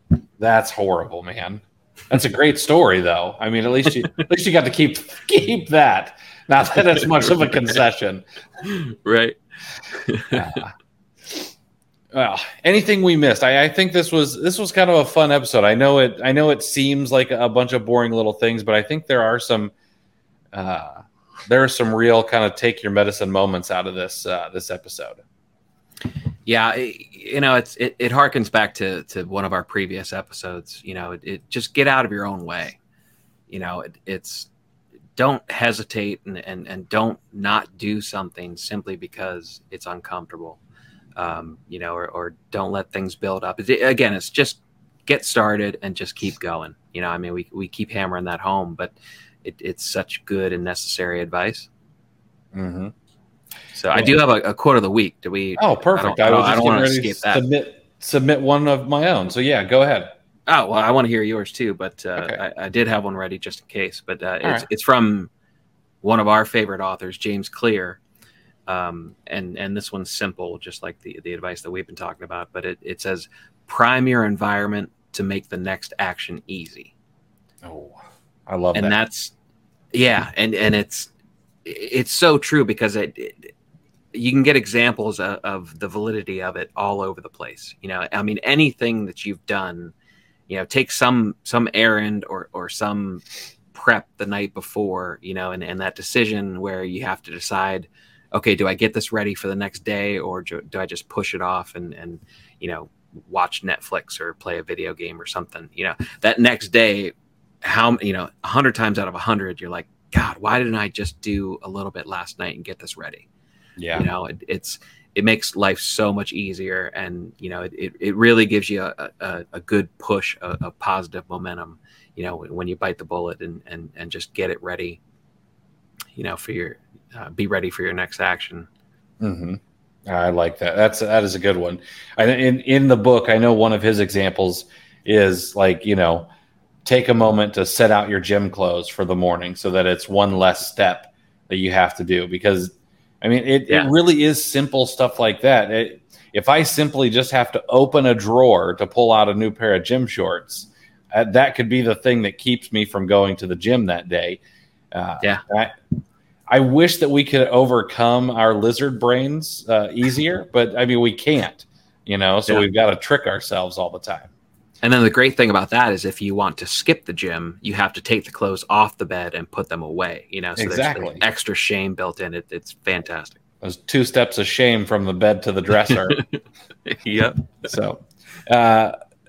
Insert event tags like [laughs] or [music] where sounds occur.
That's horrible, man. That's a great story, though. I mean, at least you at least you got to keep keep that. Not that it's much of a concession, [laughs] right? [laughs] uh, anything we missed? I, I, think this was this was kind of a fun episode. I know it. I know it seems like a bunch of boring little things, but I think there are some uh, there are some real kind of take your medicine moments out of this uh, this episode. Yeah, it, you know, it's it, it harkens back to to one of our previous episodes. You know, it, it just get out of your own way. You know, it, it's don't hesitate and, and and don't not do something simply because it's uncomfortable. Um, you know, or, or don't let things build up. It, again, it's just get started and just keep going. You know, I mean, we we keep hammering that home, but it, it's such good and necessary advice. Mm-hmm. So I do have a, a, quote of the week. Do we? Oh, perfect. I, I, was I don't want to escape that. Submit, submit one of my own. So yeah, go ahead. Oh well, I want to hear yours too, but uh, okay. I, I, did have one ready just in case. But uh, it's right. it's from one of our favorite authors, James Clear, um, and and this one's simple, just like the the advice that we've been talking about. But it it says, prime your environment to make the next action easy. Oh, I love and that. And that's yeah, and and it's it's so true because it, it you can get examples of, of, the validity of it all over the place. You know, I mean, anything that you've done, you know, take some some errand or or some prep the night before, you know, and, and that decision where you have to decide, okay, do I get this ready for the next day or do, do I just push it off and and you know watch Netflix or play a video game or something? You know, that next day, how you know, a hundred times out of a hundred, you're like, God, why didn't I just do a little bit last night and get this ready? Yeah. You know, it, it's, it makes life so much easier. And, you know, it, it really gives you a, a, a good push, a, a, positive momentum, you know, when you bite the bullet and, and, and just get it ready, you know, for your, uh, be ready for your next action. Mm-hmm. I like that. That's, that is a good one. I, in, in the book, I know one of his examples is like, you know, take a moment to set out your gym clothes for the morning so that it's one less step that you have to do because i mean it, yeah. it really is simple stuff like that it, if i simply just have to open a drawer to pull out a new pair of gym shorts uh, that could be the thing that keeps me from going to the gym that day uh, yeah I, I, wish that we could overcome our lizard brains uh, easier but i mean we can't you know so yeah. we've got to trick ourselves all the time and then the great thing about that is if you want to skip the gym, you have to take the clothes off the bed and put them away. You know, so exactly. there's extra shame built in. It, it's fantastic. There's two steps of shame from the bed to the dresser. [laughs] yep. So, uh,